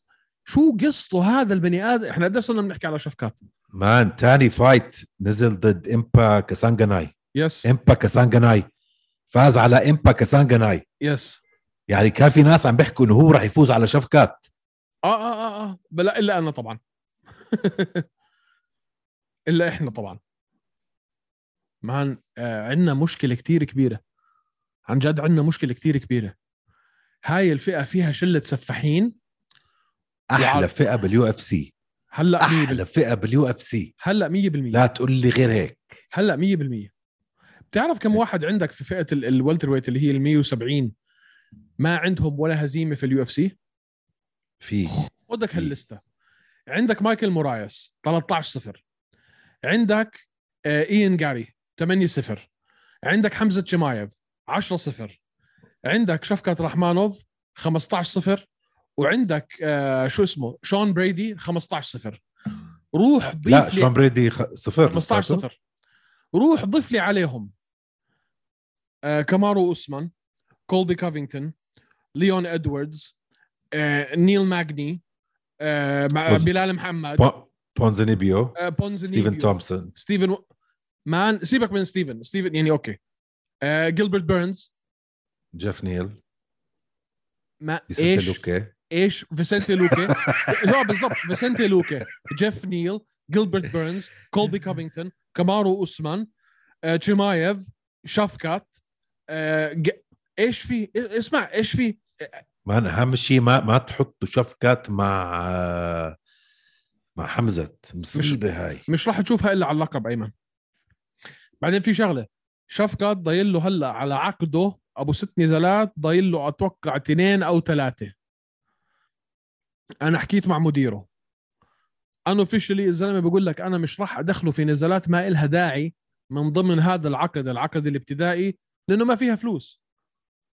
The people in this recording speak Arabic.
شو قصته هذا البني ادم احنا قد صرنا بنحكي على شفكات مان تاني فايت نزل ضد امبا كاسانجاناي يس امبا كاسانجاناي فاز على امبا كاسانجاناي يس يعني كان في ناس عم بيحكوا انه هو راح يفوز على شفكات اه اه اه اه بلا الا انا طبعا الا احنا طبعا مان آه عندنا مشكله كتير كبيره عن جد عندنا مشكله كتير كبيره هاي الفئه فيها شله سفاحين احلى وعلى- فئه باليو اف سي هلا مية بال... احلى فئه باليو اف سي هلا 100% لا تقول لي غير هيك هلا 100% بتعرف كم واحد عندك في فئه ال- الوالتر ويت اللي هي ال 170 ما عندهم ولا هزيمه في اليو اف سي في خدك في. هاللسته عندك مايكل مورايس 13 0 عندك آه، ايان جاري 8 0 عندك حمزه شمايف 10 0 عندك شفكت رحمانوف 15 0 وعندك آه، شو اسمه شون بريدي 15 0 روح ضيف لا لي- شون بريدي خ- صفر 15 صفر روح ضف لي عليهم آه كامارو اوسمان كولبي كافينغتون ليون ادواردز آه نيل ماجني آه مع بونز- بلال محمد بو- بونزانيبيو آه بونزني ستيفن تومسون ستيفن و... مان سيبك من ستيفن ستيفن يعني اوكي آه جيلبرت بيرنز جيف نيل ما فيسنتي ايش لوكي ايش فيسنتي لوكا لا بالضبط فيسنتي لوكا جيف نيل جيلبرت بيرنز كولبي كافينغتون كامارو اوسمان آه، تشيمايف شافكات آه، ج- ايش في إيه- اسمع ايش في ما أنا اهم شيء ما ما تحطوا شفكات مع مع حمزه مصيبه هاي مش راح تشوفها الا على اللقب ايمن بعدين في شغله شافكات ضايل له هلا على عقده ابو ست نزالات ضايل له اتوقع اثنين او ثلاثه انا حكيت مع مديره انا اوفيشلي الزلمه بقول لك انا مش راح ادخله في نزالات ما إلها داعي من ضمن هذا العقد العقد الابتدائي لانه ما فيها فلوس